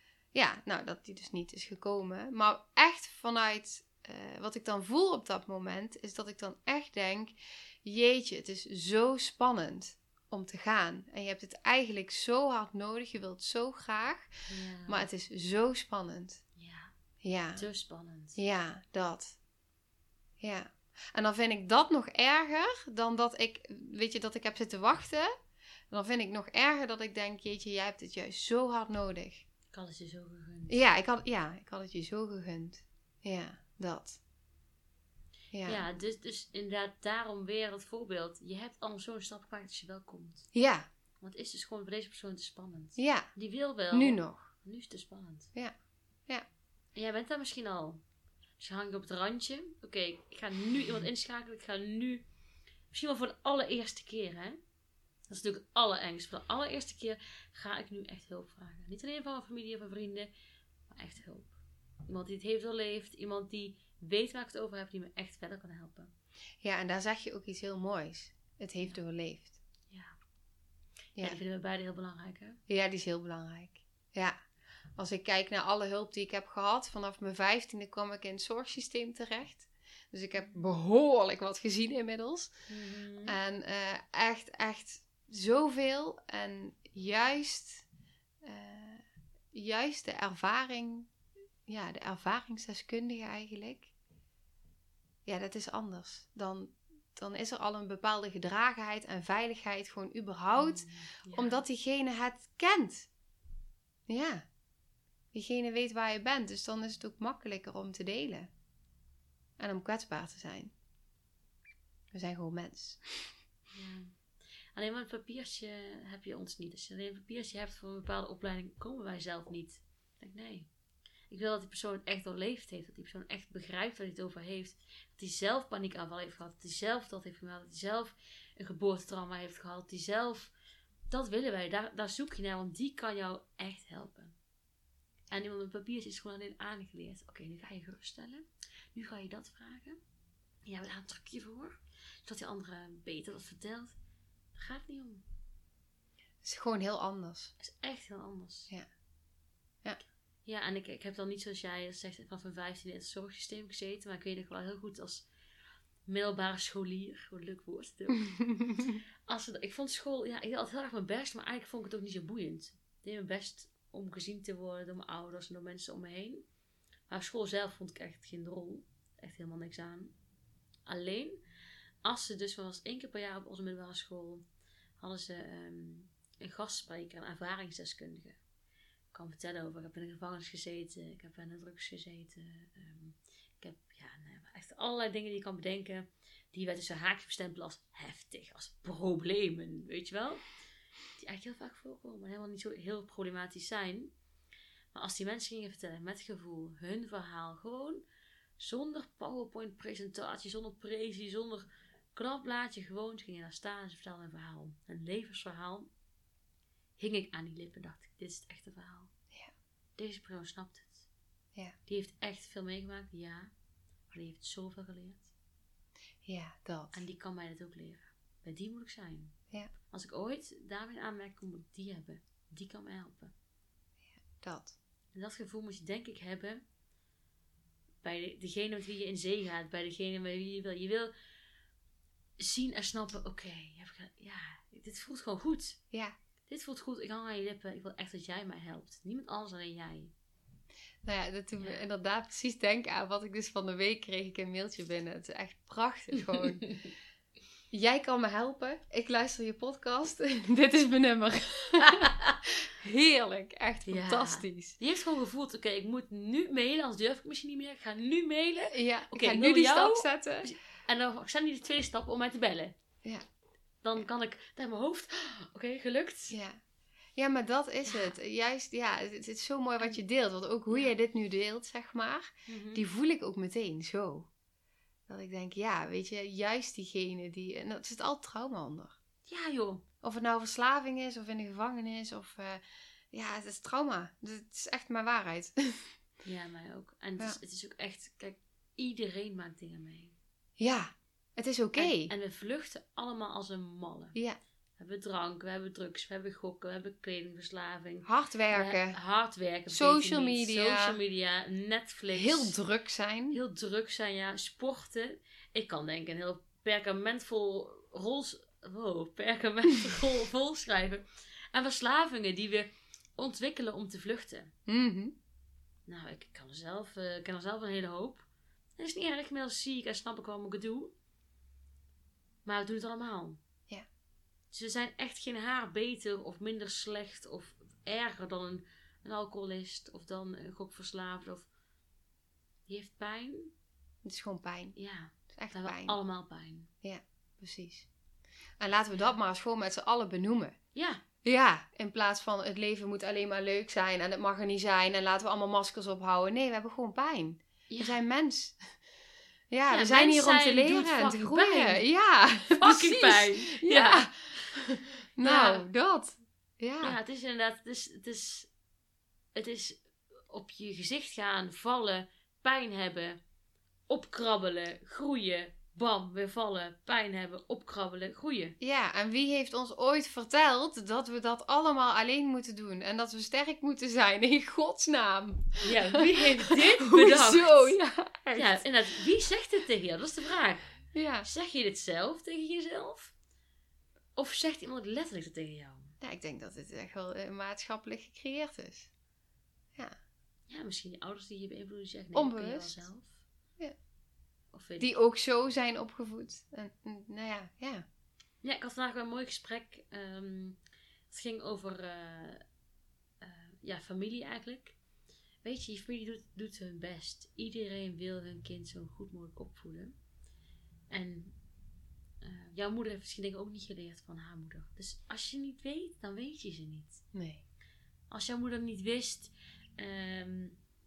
ja, nou, dat die dus niet is gekomen. Maar echt vanuit eh, wat ik dan voel op dat moment... is dat ik dan echt denk... Jeetje, het is zo spannend om te gaan. En je hebt het eigenlijk zo hard nodig. Je wilt het zo graag. Ja. Maar het is zo spannend. ja, Ja. te spannend. Ja, dat. Ja. En dan vind ik dat nog erger dan dat ik, weet je, dat ik heb zitten wachten. Dan vind ik nog erger dat ik denk, jeetje, jij hebt het juist zo hard nodig. Ik had het je zo gegund. Ja, ik had, ja, ik had het je zo gegund. Ja, dat. Ja. Ja, Ja, dus, dus inderdaad, daarom weer het voorbeeld. Je hebt al zo'n stap gemaakt als je wel komt. ja. Want het is dus gewoon voor deze persoon te spannend. Die wil wel. nu nog. maar Nu is het te spannend. Ja. Ja. En jij bent daar misschien al. Dus je hangt op het randje. Oké, ik ga nu iemand inschakelen. Ik ga nu. Misschien wel voor de allereerste keer, hè? Dat is natuurlijk het allerengst. Voor de allereerste keer ga ik nu echt hulp vragen. Niet alleen van mijn familie of mijn vrienden, maar echt hulp. Iemand die het heeft doorleefd. Iemand die weet waar ik het over heb, die me echt verder kan helpen. Ja, en daar zeg je ook iets heel moois. Het heeft doorleefd. Ja. Ja, Ja. die vinden we beide heel belangrijk, hè? Ja, die is heel belangrijk. Ja. Als ik kijk naar alle hulp die ik heb gehad, vanaf mijn vijftiende kwam ik in het zorgsysteem terecht. Dus ik heb behoorlijk wat gezien inmiddels. Hm. En eh, echt, echt zoveel. En juist, eh, juist de ervaring, ja, de ervaringsdeskundige eigenlijk. Ja, dat is anders dan dan is er al een bepaalde gedragenheid en veiligheid gewoon überhaupt. Hm, Ja. Omdat diegene het kent. Ja. Diegene weet waar je bent. Dus dan is het ook makkelijker om te delen. En om kwetsbaar te zijn. We zijn gewoon mens. Ja. Alleen maar een papiertje heb je ons niet. Als je alleen een papiertje hebt voor een bepaalde opleiding, komen wij zelf niet. Ik denk, nee. Ik wil dat die persoon het echt doorleefd heeft. Dat die persoon echt begrijpt waar hij het over heeft. Dat hij zelf paniekaanval heeft gehad. Dat hij zelf dat heeft gemeld. Dat hij zelf een geboortetrauma heeft gehad. Dat hij zelf... Dat willen wij. Daar, daar zoek je naar. Want die kan jou echt helpen. En iemand met papiertje is gewoon alleen aangeleerd. Oké, nu ga je geruststellen. Nu ga je dat vragen. Ja, we daar een trucje voor. Zodat die andere beter dat vertelt. Daar gaat het niet om. Het is gewoon heel anders. Het is echt heel anders. Ja. Ja. Ja, en ik, ik heb dan niet zoals jij zegt vanaf mijn 15 in het zorgsysteem gezeten. Maar ik weet nog wel heel goed als middelbare scholier. Wat een leuk woord. natuurlijk. als we- ik vond school, ja, ik deed altijd heel erg mijn best. Maar eigenlijk vond ik het ook niet zo boeiend. Ik deed mijn best om gezien te worden door mijn ouders en door mensen om me heen. Maar op school zelf vond ik echt geen rol. Echt helemaal niks aan. Alleen, als ze dus, want dat was één keer per jaar op onze middelbare school, hadden ze ehm, een gastspreker, een ervaringsdeskundige. Ik kan vertellen over, ik heb in de gevangenis gezeten, ik heb aan de drugs gezeten. ehm, ik heb ja, nou, echt allerlei dingen die je kan bedenken. Die werden dus een haakje bestempeld als heftig, als problemen, weet je wel. Die eigenlijk heel vaak voorkomen, maar helemaal niet zo heel problematisch zijn. Maar als die mensen gingen vertellen met gevoel hun verhaal, gewoon zonder PowerPoint-presentatie, zonder presie, zonder knapblaadje, gewoon. Ze gingen daar staan en ze vertelden een verhaal. Een levensverhaal. Hing ik aan die lippen en dacht ik, dit is het echte verhaal. Ja. Deze persoon snapt het. Ja. Die heeft echt veel meegemaakt, ja. Maar die heeft zoveel geleerd. Ja, dat. En die kan mij dat ook leren. Bij die moet ik zijn. Ja. Als ik ooit daarmee aanmerk, moet ik die hebben. Die kan mij helpen. Dat. En dat gevoel moet je denk ik hebben bij degene met wie je in zee gaat, bij degene met wie je wil. Je wil zien en snappen, oké, je hebt ge- ja, dit voelt gewoon goed. Ja. Dit voelt goed, ik hang aan je lippen, ik wil echt dat jij mij helpt. Niemand anders dan jij. Nou ja, dat doet me Ja. inderdaad precies denken aan wat ik dus van de week kreeg. Ik een mailtje binnen. Het is echt prachtig gewoon. Jij kan me helpen. Ik luister je podcast. Dit is mijn nummer. Heerlijk. Echt Ja. fantastisch. Die heeft gewoon gevoeld, oké, ik moet nu mailen, anders durf ik misschien niet meer. Ik ga nu mailen. Ja, Oké, ik ga ik nu wil die jou- stap zetten. En dan zijn die de tweede stap om mij te bellen. Ja. Dan kan ik uit mijn hoofd, oké, gelukt. Ja. ja, maar dat is Ja. het. Juist, ja, het, het is zo mooi wat je deelt. Want ook hoe Ja. jij dit nu deelt, zeg maar, Mhm. die voel ik ook meteen zo. Dat ik denk, ja, weet je, juist diegene die... En dat zit al trauma onder. Ja joh, Of het nou verslaving is, of in de gevangenis, of... eh, ja, het is trauma. Dus Het is echt mijn waarheid. Ja, mij ook. En het, Ja. is, het is ook echt, kijk, iedereen maakt dingen mee. ja, het is oké. En, en we vluchten allemaal als een malle. Ja, We hebben drank, we hebben drugs, we hebben gokken, we hebben kledingverslaving. hard we werken. hebben Hard werken. Social weet je niet. media. Social media, Netflix. Heel druk zijn. Heel druk zijn, ja. Sporten. Ik kan denk ik een heel perkamentvol rols... Wow, perkamentvol vol schrijven. En verslavingen die we ontwikkelen om te vluchten. Mhm. Nou, ik kan er zelf, eh, ik ken er zelf een hele hoop. Het is niet erg, maar zie ik en snap ik waarom ik het doe. Maar we doen het allemaal. Ja. Dus we zijn echt geen haar beter of minder slecht of erger dan een, een alcoholist of dan een gokverslaafde. Of... Die heeft pijn. Het is gewoon pijn. Ja, Het is echt we hebben pijn. allemaal pijn. Precies. En laten we dat maar eens gewoon met z'n allen benoemen. Ja, Ja, in plaats van het leven moet alleen maar leuk zijn en het mag er niet zijn en laten we allemaal maskers ophouden. Nee, we hebben gewoon pijn. Ja. We zijn mens. Ja, Ja, we zijn mens hier om te zijn doet leren en te fucking groeien. pijn. Ja, fucking precies. pijn. Ja. Ja. Ja. Nou, dat. Ja. Ja, het is inderdaad, het is, het is, het is op je gezicht gaan, vallen, pijn hebben, opkrabbelen, groeien, bam, weer vallen, pijn hebben, opkrabbelen, groeien. Ja, en wie heeft ons ooit verteld dat we dat allemaal alleen moeten doen en dat we sterk moeten zijn in godsnaam? Ja, wie heeft dit bedacht? Hoezo? Ja, echt. Ja, inderdaad, wie zegt dit tegen jou? Dat is de vraag. ja. Zeg je dit zelf tegen jezelf? Of zegt iemand letterlijk dat tegen jou? Ja, ik denk dat het echt wel eh, maatschappelijk gecreëerd is. Ja, misschien je ouders die je beïnvloeden zeggen, nee, dat kun je wel Onbewust. zelf. Ja. Of weet ik. Die ook zo zijn opgevoed. En, en, nou ja, ja. Ja, ik had vandaag wel een mooi gesprek. ehm, het ging over eh, eh, ja, familie eigenlijk. Weet je, je familie doet, doet hun best. Iedereen wil hun kind zo goed mogelijk opvoeden. En eh, jouw moeder heeft misschien dingen ook niet geleerd van haar moeder. Dus als je niet weet, dan weet je ze niet. Nee. Als jouw moeder niet wist, ehm,